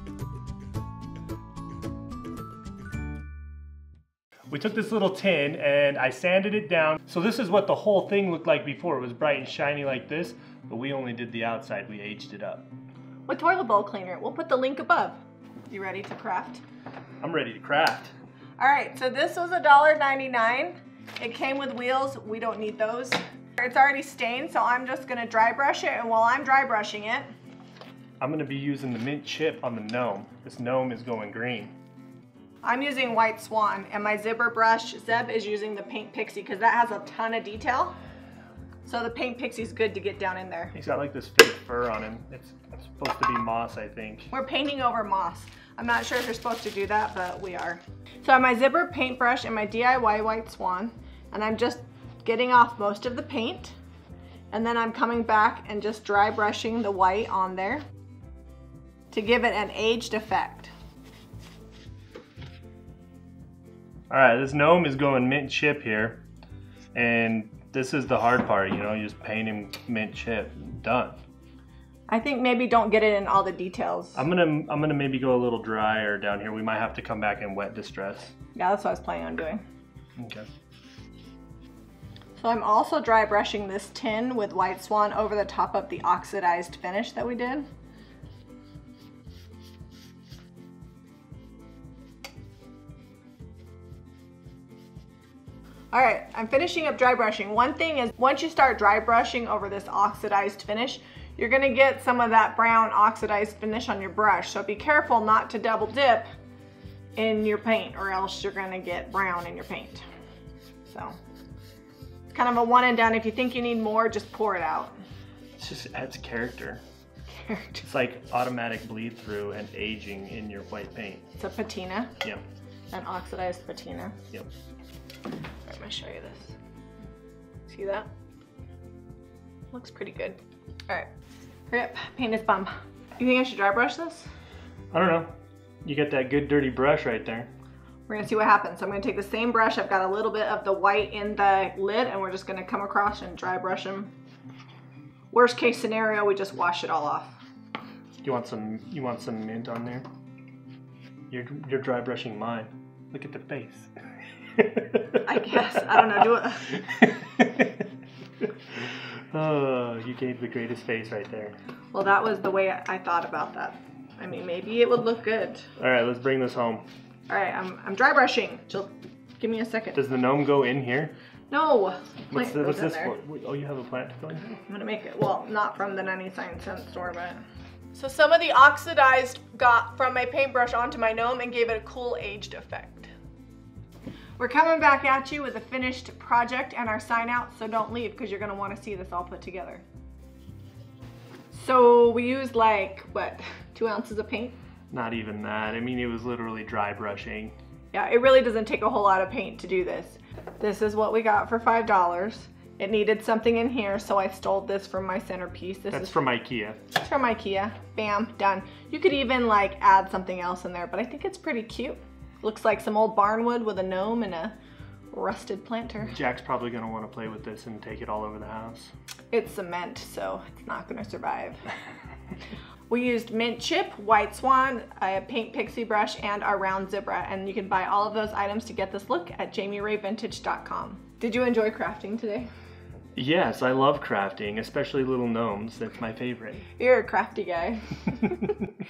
We took this little tin and I sanded it down. So this is what the whole thing looked like before. It was bright and shiny like this, but we only did the outside. We aged it up. With toilet bowl cleaner. We'll put the link above. You ready to craft? I'm ready to craft. All right, so this was $1.99. It came with wheels. We don't need those. It's already stained, so I'm just gonna dry brush it. And while I'm dry brushing it, I'm gonna be using the mint chip on the gnome. This gnome is going green. I'm using White Swan and my zipper brush, Zeb is using the Paint Pixie because that has a ton of detail. So the Paint pixie's good to get down in there. He's got like this fake fur on him. It's, supposed to be moss, I think. We're painting over moss. I'm not sure if you're supposed to do that, but we are. So I have my zipper paintbrush and my DIY White Swan, and I'm just getting off most of the paint. And then I'm coming back and just dry brushing the white on there to give it an aged effect. All right, this gnome is going mint chip here. And this is the hard part, you know, you just paint him mint chip, done. I think maybe don't get it in all the details. I'm gonna I'm gonna maybe go a little drier down here. We might have to come back in wet distress. Yeah, that's what I was planning on doing. Okay. So I'm also dry brushing this tin with White Swan over the top of the oxidized finish that we did. All right, I'm finishing up dry brushing. One thing is once you start dry brushing over this oxidized finish, you're gonna get some of that brown oxidized finish on your brush. So be careful not to double dip in your paint or else you're gonna get brown in your paint. So it's kind of a one and done. If you think you need more, just pour it out. It just adds character. Character. It's like automatic bleed through and aging in your white paint. It's a patina, Yep. an oxidized patina. Yep. I'm gonna show you this. See that? Looks pretty good. All right, hurry up, paint his bum. You think I should dry brush this? I don't know. You got that good dirty brush right there. We're gonna see what happens. So I'm gonna take the same brush. I've got a little bit of the white in the lid and we're just gonna come across and dry brush them. Worst case scenario, we just wash it all off. You want some you want some mint on there? You're you're dry brushing mine. Look at the face. I guess. I don't know. Do it. oh, you gave the greatest face right there. Well, that was the way I thought about that. I mean, maybe it would look good. All right, let's bring this home. All right, I'm, I'm dry brushing. Just give me a second. Does the gnome go in here? no. What's, the, what's this there. for? Oh, you have a plant to go in here? I'm gonna make it, well, not from the 99 cent store, but. So some of the oxidized got from my paintbrush onto my gnome and gave it a cool aged effect. We're coming back at you with a finished project and our sign out, so don't leave because you're gonna wanna see this all put together. So we used like, what, two ounces of paint? Not even that. I mean, it was literally dry brushing. Yeah, it really doesn't take a whole lot of paint to do this. This is what we got for $5. It needed something in here, so I stole this from my centerpiece. This That's is from IKEA. It's from Ikea. Bam, done. You could even like add something else in there, but I think it's pretty cute. Looks like some old barnwood with a gnome and a rusted planter. Jack's probably gonna want to play with this and take it all over the house. It's cement, so it's not gonna survive. we used mint chip, white swan, a paint pixie brush, and our round zebra, and you can buy all of those items to get this look at jamirayvintage.com. Did you enjoy crafting today? Yes, I love crafting, especially little gnomes. That's my favorite. You're a crafty guy.